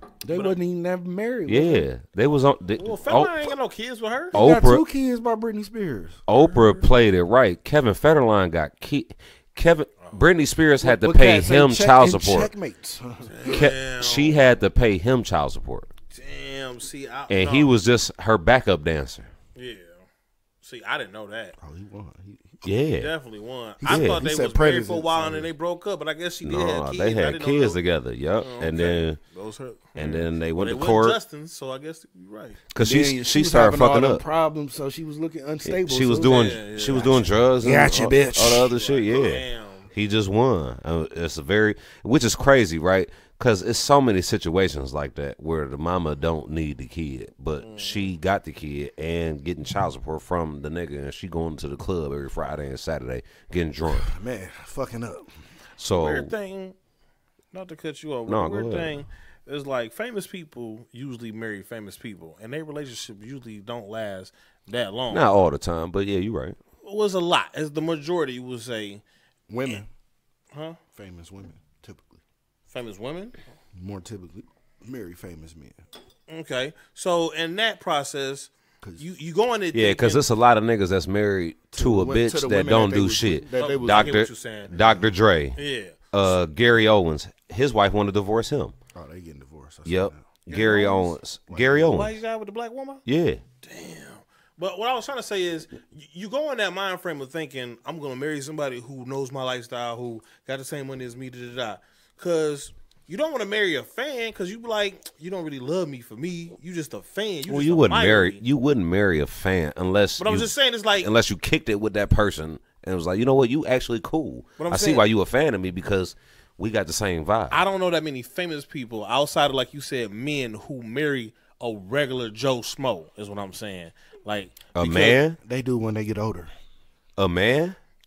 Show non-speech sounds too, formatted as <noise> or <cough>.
wasn't even that married. was they? Yeah, they was on. They, Well, O- federal ain't got no kids with her. Oh. They got Oprah- two kids by Britney Spears. Oprah played it right. Kevin Federline got ki- Kevin. Britney Spears had to What pay cats say him check child and support. <laughs> Checkmates. Ke- she had to pay him child support, Damn. See, I, and no, he was just her backup dancer. Yeah. See, I didn't know that. Oh, he won. He, Yeah. Definitely won. I said- thought he they said was married for a predators, while and then they broke up, but I guess she did have No, kids. they I had didn't kids know. together. Yep. Oh, And okay. Mm. then those hurt. and then they went They to went court Justin, so I guess you're right. because Then she she was started having all fucking them up. Problems, so she was looking unstable. She was so- doing Yeah, yeah, she was doing drugs. and Gotcha, all, bitch. All the other shit. Yeah. Damn. He just won. Uh, It's a very, which is crazy, right? Because it's so many situations like that where the mama don't need the kid, but she got the kid and getting child support from the nigga, and she going to the club every Friday and Saturday getting drunk. man, fucking up. So Weird thing, not to cut you off. Oh. No, No, go weird ahead. thing is like famous people usually marry famous people, and their relationship usually don't last that long. not all the time, but yeah, you're right. It was a lot, as the majority would say. Women, Huh? famous women, typically Famous women. more typically marry famous men. Okay, so in that process, you you go in it. Yeah, because thinking- it's a lot of niggas that's married to a the wo- to bitch the that women don't that they do was- shit. that they was- I get Doctor what you're saying. Doctor Dre, yeah. uh, Gary Owens, his wife wanted to divorce him. Oh, they getting divorced. I see Yep, now. Gary Owens, Gary Why you Owens. guy with the black woman? Yeah, But what I was trying to say is, y- you go in that mind frame of thinking, I'm going to marry somebody who knows my lifestyle, who got the same money as me, da da da. Because you don't want to marry a fan, because you be like, you don't really love me for me. You just a fan. You Well, just you wouldn't admire marry. me. You wouldn't marry a fan unless. But I'm you, just saying, it's like, unless you kicked it with that person and was like, you know what, you actually cool. But I'm I see saying- why you a fan of me because we got the same vibe. I don't know that many famous people outside of, like you said, men who marry a regular Joe Smo, is what I'm saying. Like, A because- man, They do when they get older. a man.